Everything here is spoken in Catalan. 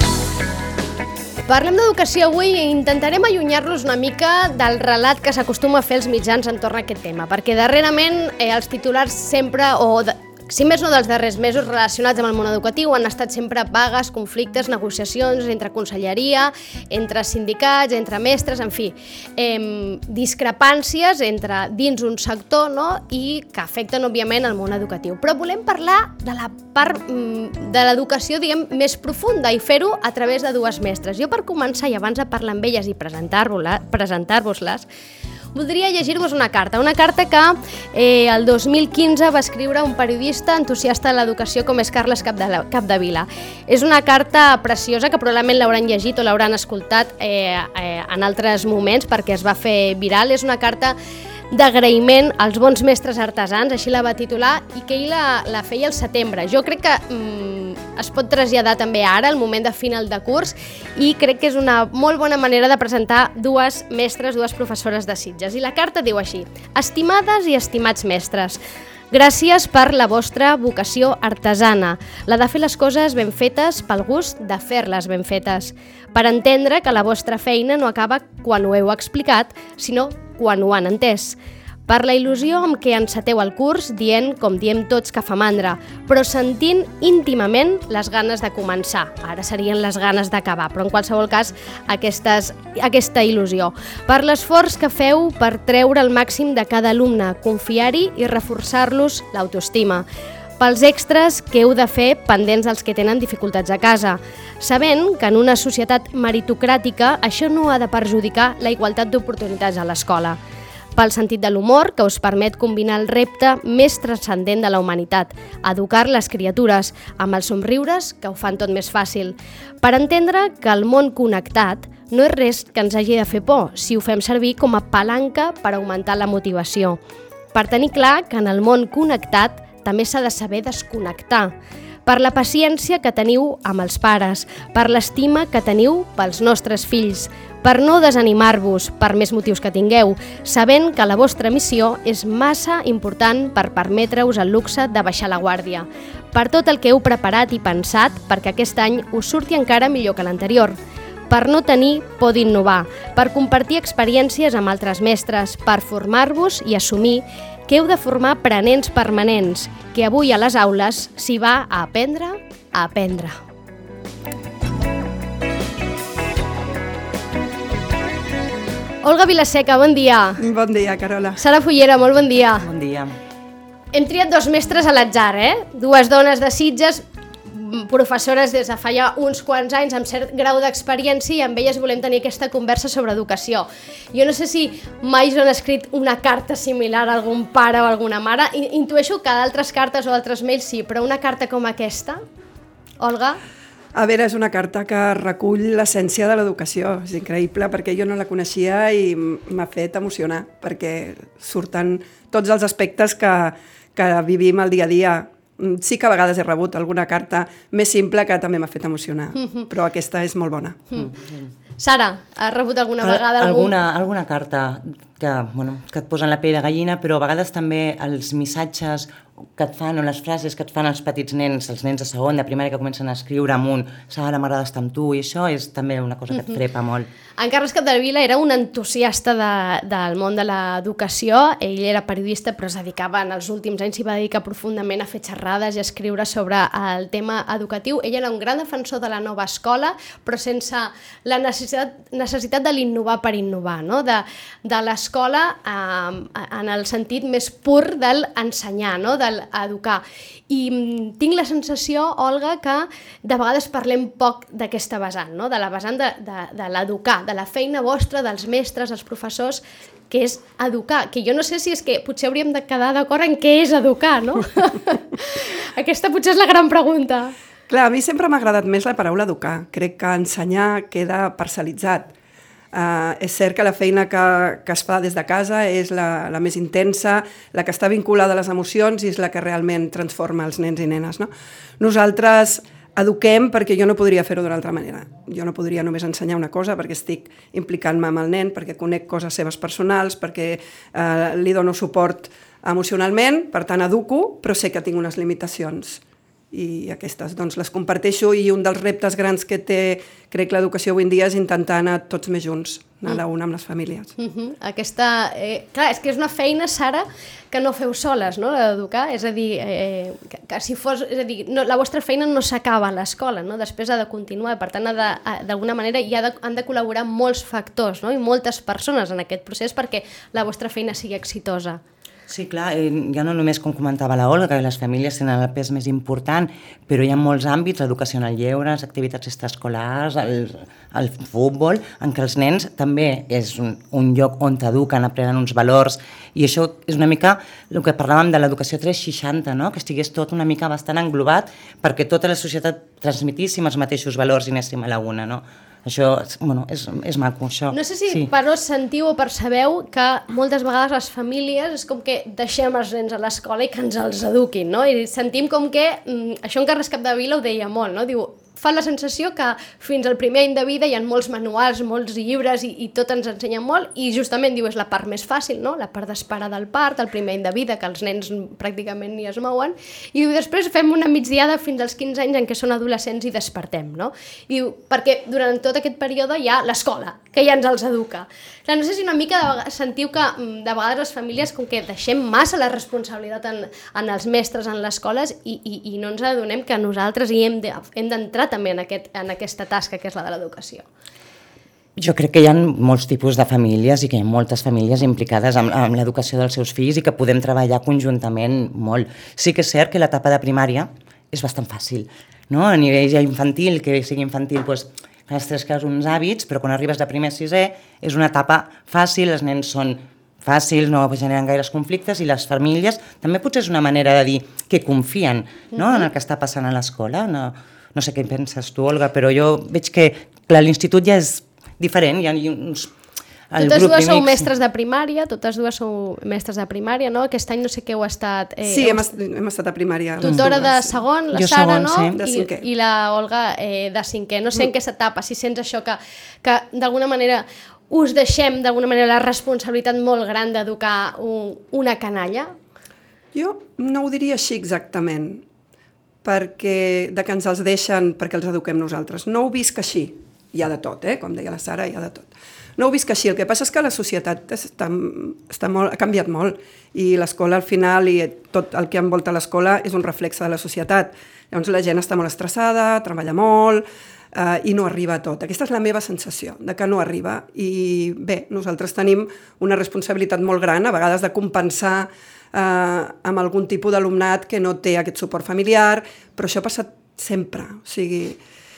Parlem d'educació avui i intentarem allunyar-los una mica del relat que s'acostuma a fer els mitjans entorn a aquest tema, perquè darrerament eh, els titulars sempre, o de, si més no dels darrers mesos relacionats amb el món educatiu han estat sempre vagues, conflictes, negociacions entre conselleria, entre sindicats, entre mestres, en fi, eh, discrepàncies entre dins un sector no? i que afecten, òbviament, el món educatiu. Però volem parlar de la part mm, de l'educació, diguem, més profunda i fer-ho a través de dues mestres. Jo, per començar, i abans de parlar amb elles i presentar-vos-les, presentar voldria llegir-vos una carta, una carta que eh, el 2015 va escriure un periodista entusiasta de l'educació com és Carles Capdevila. És una carta preciosa que probablement l'hauran llegit o l'hauran escoltat eh, eh, en altres moments perquè es va fer viral. És una carta d'agraïment als bons mestres artesans, així la va titular, i que ell la, la feia al setembre. Jo crec que mm, es pot traslladar també ara, al moment de final de curs, i crec que és una molt bona manera de presentar dues mestres, dues professores de Sitges. I la carta diu així, Estimades i estimats mestres, Gràcies per la vostra vocació artesana, la de fer les coses ben fetes pel gust de fer-les ben fetes, per entendre que la vostra feina no acaba quan ho heu explicat, sinó quan ho han entès per la il·lusió amb què enceteu el curs dient, com diem tots, que fa mandra, però sentint íntimament les ganes de començar. Ara serien les ganes d'acabar, però en qualsevol cas aquestes, aquesta il·lusió. Per l'esforç que feu per treure el màxim de cada alumne, confiar-hi i reforçar-los l'autoestima pels extras que heu de fer pendents dels que tenen dificultats a casa, sabent que en una societat meritocràtica això no ha de perjudicar la igualtat d'oportunitats a l'escola. Pel sentit de l'humor que us permet combinar el repte més transcendent de la humanitat, educar les criatures, amb els somriures que ho fan tot més fàcil, per entendre que el món connectat no és res que ens hagi de fer por si ho fem servir com a palanca per augmentar la motivació, per tenir clar que en el món connectat també s'ha de saber desconnectar, per la paciència que teniu amb els pares, per l'estima que teniu pels nostres fills, per no desanimar-vos per més motius que tingueu, sabent que la vostra missió és massa important per permetre-us el luxe de baixar la guàrdia, per tot el que heu preparat i pensat perquè aquest any us surti encara millor que l'anterior, per no tenir por d'innovar, per compartir experiències amb altres mestres, per formar-vos i assumir que heu de formar aprenents permanents, que avui a les aules s'hi va a aprendre, a aprendre. Olga Vilaseca, bon dia. Bon dia, Carola. Sara Fullera, molt bon dia. Bon dia. Hem triat dos mestres a l'atzar, eh? Dues dones de Sitges, professores des de fa ja uns quants anys amb cert grau d'experiència i amb elles volem tenir aquesta conversa sobre educació. Jo no sé si mai us han escrit una carta similar a algun pare o alguna mare. Intueixo que d'altres cartes o altres mails sí, però una carta com aquesta, Olga? A veure, és una carta que recull l'essència de l'educació. És increïble perquè jo no la coneixia i m'ha fet emocionar perquè surten tots els aspectes que, que vivim el dia a dia sí que a vegades he rebut alguna carta més simple que també m'ha fet emocionar, mm -hmm. però aquesta és molt bona. Mm -hmm. Sara, has rebut alguna vegada algun... alguna, alguna carta que, bueno, que et posen la pell de gallina, però a vegades també els missatges que et fan o les frases que et fan els petits nens, els nens de segon, de primària, que comencen a escriure amunt, Sara, m'agrada estar amb tu, i això és també una cosa que et frepa molt. En Carles Capdevila era un entusiasta de, del món de l'educació, ell era periodista però es dedicava en els últims anys, s'hi va dedicar profundament a fer xerrades i a escriure sobre el tema educatiu. Ell era un gran defensor de la nova escola, però sense la necessitat, necessitat de l'innovar per innovar, no? de, de l'escola eh, en el sentit més pur del ensenyar, no? de l'educar. I mm, tinc la sensació, Olga, que de vegades parlem poc d'aquesta vessant, no? de la vessant de, de, de l'educar, de la feina vostra, dels mestres, dels professors, que és educar, que jo no sé si és que potser hauríem de quedar d'acord en què és educar, no? Aquesta potser és la gran pregunta. Clar, a mi sempre m'ha agradat més la paraula educar. Crec que ensenyar queda parcel·litzat. Uh, és cert que la feina que, que es fa des de casa és la, la més intensa, la que està vinculada a les emocions i és la que realment transforma els nens i nenes. No? Nosaltres eduquem perquè jo no podria fer-ho d'una altra manera. Jo no podria només ensenyar una cosa perquè estic implicant-me amb el nen, perquè conec coses seves personals, perquè eh, li dono suport emocionalment, per tant educo, però sé que tinc unes limitacions i aquestes doncs, les comparteixo i un dels reptes grans que té, crec, l'educació avui en dia és intentar anar tots més junts, anar a la una amb les famílies. Uh -huh. Aquesta, eh, clar, és que és una feina, Sara, que no feu soles, no?, d'educar, és a dir, eh, que, que si fos, és a dir, no, la vostra feina no s'acaba a l'escola, no?, després ha de continuar, per tant, d'alguna manera hi ha de, han de col·laborar molts factors, no?, i moltes persones en aquest procés perquè la vostra feina sigui exitosa. Sí, clar, eh, ja no només com comentava la Olga, que les famílies tenen el pes més important, però hi ha molts àmbits, l'educació en el lleure, les activitats extraescolars, el, el futbol, en què els nens també és un, un lloc on t'eduquen, aprenen uns valors, i això és una mica el que parlàvem de l'educació 360, no? que estigués tot una mica bastant englobat perquè tota la societat transmitíssim els mateixos valors i anéssim a la una, no? Això, bueno, és, és maco, això. No sé si sí. però sentiu o percebeu que moltes vegades les famílies és com que deixem els nens a l'escola i que ens els eduquin, no? I sentim com que, mm, això en Carles Capdevila ho deia molt, no? Diu, fa la sensació que fins al primer any de vida hi ha molts manuals, molts llibres i, i tot ens ensenya molt i justament diu és la part més fàcil, no? la part d'esperar del part, el primer any de vida, que els nens pràcticament ni es mouen, i diu, després fem una migdiada fins als 15 anys en què són adolescents i despertem, no? I diu, perquè durant tot aquest període hi ha l'escola, que ja ens els educa. Clar, no sé si una mica de, sentiu que mm, de vegades les famílies com que deixem massa la responsabilitat en, en els mestres, en les escoles, i, i, i no ens adonem que nosaltres hi hem d'entrar de, també en, aquest, en aquesta tasca que és la de l'educació. Jo crec que hi ha molts tipus de famílies i que hi ha moltes famílies implicades amb, amb l'educació dels seus fills i que podem treballar conjuntament molt. Sí que és cert que l'etapa de primària és bastant fàcil, no? A nivell ja infantil, que sigui infantil, doncs, has tres casos uns hàbits, però quan arribes de primer a sisè és una etapa fàcil, els nens són fàcils, no generen gaires conflictes i les famílies també potser és una manera de dir que confien no, en el que està passant a l'escola, no, no sé què penses tu, Olga, però jo veig que, l'institut ja és diferent, hi ha uns el totes dues sou mestres de primària, totes dues sou mestres de primària, no? Aquest any no sé què heu estat... Eh, sí, hem, est hem estat a primària. Tutora de segon, la jo Sara, segon, no? Sí. De cinquè. I, I la Olga eh, de cinquè. No sé en què s'etapa, si sents això que, que d'alguna manera us deixem d'alguna manera la responsabilitat molt gran d'educar un, una canalla? Jo no ho diria així exactament perquè de que ens els deixen perquè els eduquem nosaltres. No ho visc així. Hi ha de tot, eh? com deia la Sara, hi ha de tot. No ho visc així. El que passa és que la societat està, està molt, ha canviat molt i l'escola al final i tot el que envolta l'escola és un reflexe de la societat. Llavors la gent està molt estressada, treballa molt eh, i no arriba a tot. Aquesta és la meva sensació, de que no arriba. I bé, nosaltres tenim una responsabilitat molt gran, a vegades de compensar eh, amb algun tipus d'alumnat que no té aquest suport familiar, però això ha passat sempre. O sigui,